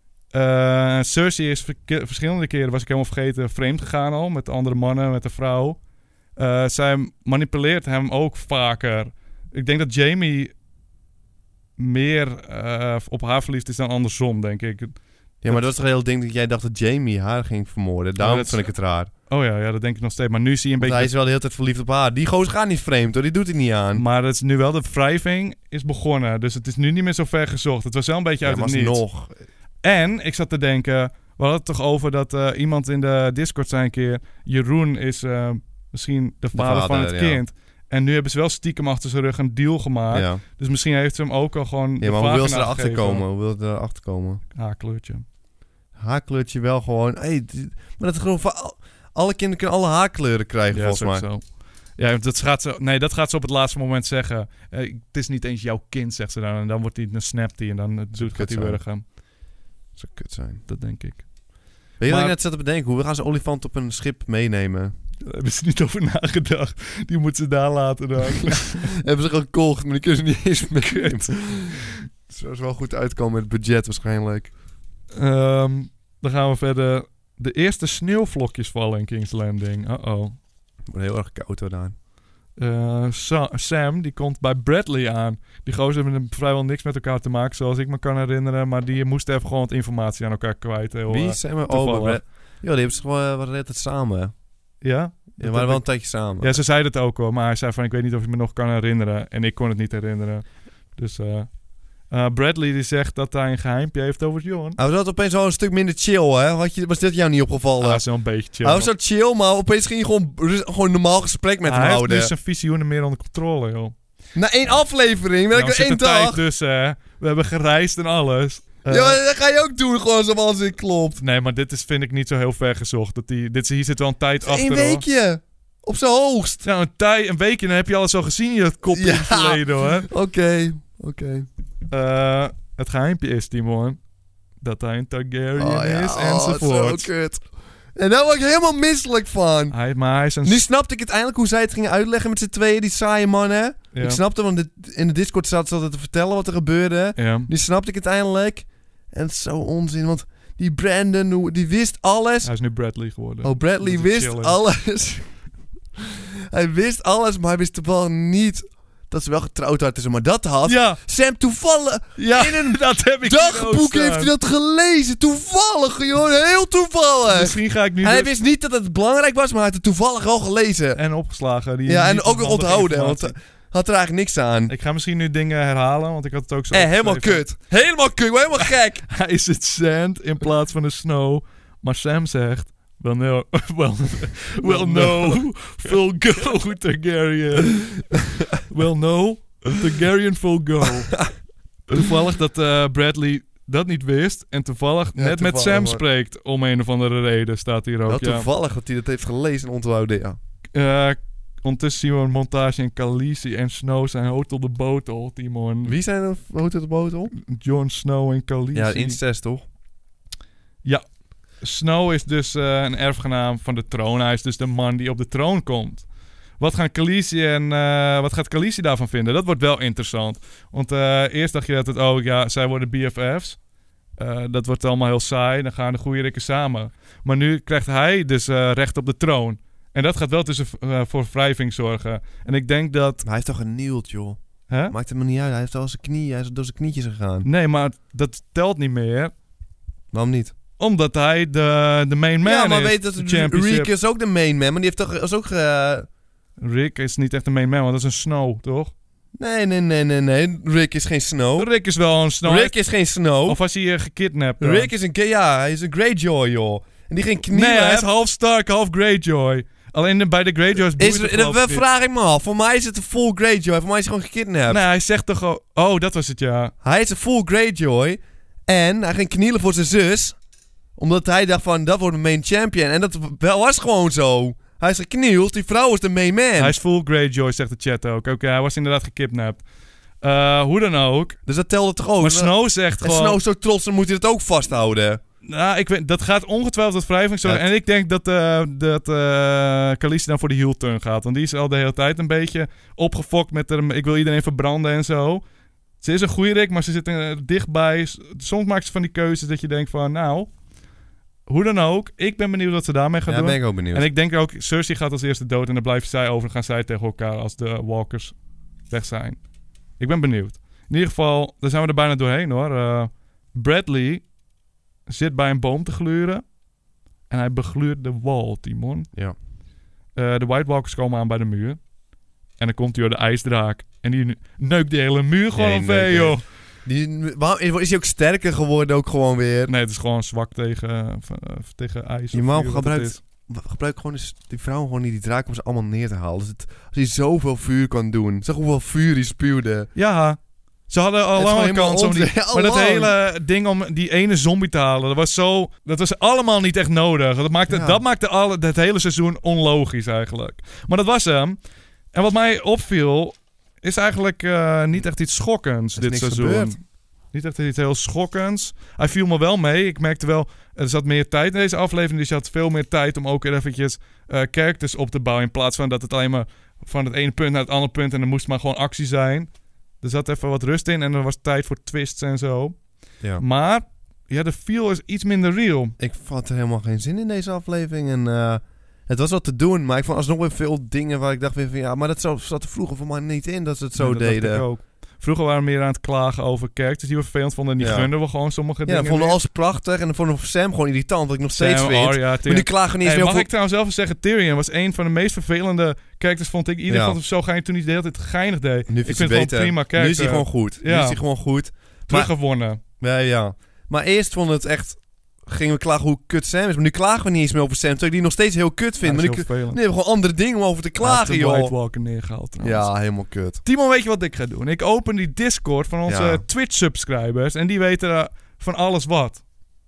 eh Cersei is verke- verschillende keren, was ik helemaal vergeten, vreemd gegaan al. Met andere mannen, met de vrouw. Eh, zij manipuleert hem ook vaker. Ik denk dat Jamie meer eh, op haar verliefd is dan andersom, denk ik. Ja, maar dat was toch een heel ding dat jij dacht dat Jamie haar ging vermoorden. Daarom Ja, dat vond ik het raar. Oh ja, ja, dat denk ik nog steeds. Maar nu zie je een Want hij beetje... is wel de hele tijd verliefd op haar. Die gozer gaat niet vreemd hoor, die doet het niet aan. Maar het is nu wel de wrijving is begonnen. Dus het is nu niet meer zo ver gezocht. Het was wel een beetje ja, uit maar het niets. nog. En ik zat te denken, we hadden het toch over dat eh, iemand in de Discord zei een keer... Jeroen is eh, misschien de vader, van vader, het ja. kind. En nu hebben ze wel stiekem achter zijn rug een deal gemaakt. ja. Dus misschien heeft ze hem ook al gewoon de ja, maar hoe wil ze vagina erachter gegeven. komen? Hoe wil ze erachter komen? Haar kleurtje. Haar kleurtje wel gewoon. Hey, dit- maar dat is gewoon van al- alle kinderen kunnen alle haarkleuren krijgen Ja, volgens mij. sowieso. Ja, want dat gaat ze, nee, dat gaat ze op het laatste moment zeggen. Eh, ik- het is niet eens jouw kind, zegt ze dan. En dan wordt hij, dan snapt hij en dan eh, doet, gaat kut hij zijn. wurgen. Dat zou kut zijn. Dat denk ik. Weet je wat Maar- ik net zat te bedenken? Hoe gaan ze olifant op een schip meenemen? Daar hebben ze niet over nagedacht. Die moeten ze daar laten dan. Hebben ze gekocht, maar die kunnen ze niet eens meenemen. Het zou ze wel goed uitkomen met het budget waarschijnlijk. Ehm, dan gaan we verder. De eerste sneeuwvlokjes vallen in King's Landing. Uh-oh. Het wordt heel erg koud hoor, Daan. Eh, Sa- Sam, die komt bij Bradley aan. Die gozer hebben vrijwel niks met elkaar te maken, zoals ik me kan herinneren. Maar die moest even gewoon wat informatie aan elkaar kwijt. Heel, Wie eh, zijn we? toevallig. Oh, maar- Ja, die hebben ze gewoon eh, wat net het samen. hè? ja? Ja, we heb waren wel ik- een tijdje samen. Ja, ze zei dat ook hoor. Maar hij zei van, ik weet niet of je me nog kan herinneren. En ik kon het niet herinneren. Dus eh, Eh, Bradley die zegt dat hij een geheimpje heeft over John. Hij was altijd opeens al een stuk minder chill, hè? Had je, was dit jou niet opgevallen? Ah, dat is wel een beetje chill. eh, hij was zo chill, maar opeens ging je gewoon, rus- gewoon een normaal gesprek met hem hij heeft houden. dus zijn visioenen meer onder controle, joh. Na één aflevering, Ja, ben we ik er één zitten dag. tijd tussen, hè. We hebben gereisd en alles. Eh, ja, dat ga je ook doen, gewoon zo als ik klopt. Nee, maar dit is, vind ik niet zo heel ver gezocht. Dat die, dit, hier zit wel een tijd achter, Eén hoor. weekje. Op zijn hoogst. Nou, een, tij, een weekje, dan heb je alles al gezien je kopje in het Ja. verleden, hoor. Oké, oké. Eh, het geheimpje is, Timon, dat hij een Targaryen is Oh, enzovoort. zo kut. En daar word ik helemaal misselijk van. Hij, maar hij is een... Nu snapte ik uiteindelijk hoe zij het gingen uitleggen met z'n tweeën, die saaie mannen. ja, Ik snapte, want dit- in de Discord zat ze altijd te vertellen wat er gebeurde. ja. Nu snapte ik het eindelijk. En het is zo onzin, want die Brandon, hoe- die wist alles. Hij is nu Bradley geworden. Oh, Bradley Moet het wist chillen. alles. hij wist alles, maar hij wist wel niet dat ze wel getrouwd waren tussen. Maar dat had Ja, Sam toevallig... ja. In een dat heb ik hier ook dagboek staan. heeft hij dat gelezen. Toevallig, joh. Heel toevallig. Misschien ga ik nu En hij dus- wist niet dat het belangrijk was, maar hij had het toevallig al gelezen. en opgeslagen. Die Ja, en niet ook nog handige onthouden, want informatie. hij had er eigenlijk niks aan. Ik ga misschien nu dingen herhalen, want ik had het ook zo. Eh, helemaal opgeschreven. kut. Helemaal kut. ik word Helemaal gek. Hij is het sand in plaats van de snow. Maar Sam zegt. Well, no. Well, well, no. Vulgo Targaryen. Well, no. Targaryen Vulgo. Toevallig dat eh, Bradley dat niet wist. En toevallig Ja, net met toevallig, Sam hoor. spreekt. Om een of andere reden staat hier Wel ook. Ja. toevallig dat hij dat heeft gelezen en onthouden, ja. Eh, ondertussen zien we een montage in Khaleesi en Snow zijn hotel de botel, Timon. Wie zijn er hoe heet het op botel? Jon Snow en Khaleesi. Ja, incest, toch? Snow is dus eh, een erfgenaam van de troon. Hij is dus de man die op de troon komt. Wat, gaan Khaleesi en, eh, wat gaat Khaleesi daarvan vinden? Dat wordt wel interessant. Want eh, eerst dacht je dat het, oh ja, zij worden BFF's. Eh, dat wordt allemaal heel saai. Dan gaan de goede rikken samen. Maar nu krijgt hij dus eh, recht op de troon. En dat gaat wel tussen, eh, voor wrijving zorgen. En ik denk dat... Maar hij heeft toch genield, joh. Hè? Maakt hem niet uit. Hij heeft al zijn knie, hij is door zijn knietjes gegaan. Nee, maar dat telt niet meer. Waarom niet? Omdat hij de, de main man ja, maar is. weet dat de championship. Riek is ook de main man, maar die heeft toch is ook... ge- Rick is niet echt de main man, want dat is een snow, toch? Nee, nee, nee, nee, nee. Rick is geen Snow. Rick is wel een snow. Oh. Rick is geen Snow. Of was hij eh, gekidnapt? dan? Rick is een... ge- Ja, hij is een Greyjoy, joh. En die geen knieën Nee, hij is heeft. half Stark, half Greyjoy. Alleen de- bij de Greyjoys boeit Is, het dat geloof ik niet. vraag ik me af. Voor mij is het een full Greyjoy. Voor mij is hij gewoon gekidnapt. Nee, hij zegt toch al... Oh, dat was het, ja. Hij is een full Greyjoy. En hij ging knielen voor zijn zus. Omdat hij dacht van, dat wordt de main champion. En dat wel was gewoon zo. Hij is geknield. Die vrouw is de main man. Hij is full Greyjoy, zegt de chat ook. Oké, hij was inderdaad gekidnapt. Eh, hoe dan ook. Dus dat telde toch ook. maar Snow zegt en gewoon... Snow is zo trots, dan moet hij dat ook vasthouden. Nou, ik weet, dat gaat ongetwijfeld tot wrijving zorgen. Ja. En ik denk dat, eh dat eh Khaleesi dan voor de heel turn gaat. Want die is al de hele tijd een beetje opgefokt met hem. Ik wil iedereen verbranden en zo. Ze is een goede rik, maar ze zit er dichtbij. S- Soms maakt ze van die keuzes dat je denkt van... Nou, hoe dan ook. Ik ben benieuwd wat ze daarmee gaan Ja, doen. ben ik ook benieuwd. En ik denk ook, Cersei gaat als eerste dood. En dan blijven zij over en gaan zij tegen elkaar als de walkers weg zijn. Ik ben benieuwd. In ieder geval, daar zijn we er bijna doorheen hoor. Eh, Bradley zit bij een boom te gluren. En hij begluurt de wal, Timon. Ja. Eh, de White Walkers komen aan bij de muur. En dan komt hij door de ijsdraak. En die neukt die hele muur gewoon Nee, omver, neukt joh. Die, waarom, is is hij ook sterker geworden ook gewoon weer? Nee, het is gewoon zwak tegen, eh, v- eh, tegen ijs. Je of man vuur, wat het gebruikt- is. Gebruik gewoon eens die vrouw gewoon niet die draak om ze allemaal neer te halen. Dus het, als hij zoveel vuur kan doen. Zeg hoeveel vuur hij spuwde. Ja, ze hadden al Het is lang gewoon een kans om die helemaal onzin. Maar dat Allang. hele ding om die ene zombie te halen, dat was zo. Dat was allemaal niet echt nodig. Dat maakte, Ja. dat maakte alle, het hele seizoen onlogisch eigenlijk. Maar dat was hem. En wat mij opviel, is eigenlijk eh, niet echt iets schokkends Er is dit niks seizoen. gebeurd. Niet echt iets heel schokkends. Hij viel me wel mee. Ik merkte wel, er zat meer tijd in deze aflevering. Dus je had veel meer tijd om ook weer eventjes eh characters op te bouwen. In plaats van dat het alleen maar van het ene punt naar het andere punt. En er moest maar gewoon actie zijn. Er zat even wat rust in en er was tijd voor twists en zo. Ja. Maar ja, de feel is iets minder real. Ik had er helemaal geen zin in deze aflevering. En eh, het was wat te doen. Maar ik vond alsnog weer veel dingen waar ik dacht weer van... Ja, maar dat zou- zat er vroeger voor mij niet in dat ze het zo Nee, dat dacht deden. ik Ja, ook. Vroeger waren we meer aan het klagen over characters die we vervelend vonden. En die Ja. gunden we gewoon sommige ik dingen. vond niet. alles prachtig. En dan vond ik Sam gewoon irritant, wat ik nog steeds Sam, vind. Arya, maar Tyrion. die klagen niet eens Hey, meer mag over... ik trouwens zelf zeggen, Tyrion was een van de meest vervelende characters, vond ik. Iedereen Ja. vond hem zo geinig toen hij de hele tijd geinig deed. Nu ik vind vind het beter. gewoon prima character. Nu is hij gewoon goed. Nu Ja. is hij gewoon goed. Teruggewonnen. Ja, ja. Maar eerst vond het echt... Gingen we klagen hoe kut Sam is. Maar nu klagen we niet eens meer over Sam. Terwijl ik die nog steeds heel kut vind. Ja, maar dat nu is heel vervelend. nee, we hebben gewoon andere dingen om over te Hij klagen, heeft de White joh. Walker neergehaald trouwens. Ja, helemaal kut. Timon, weet je wat ik ga doen? Ik open die Discord van onze Ja. Twitch-subscribers en die weten eh, van alles wat.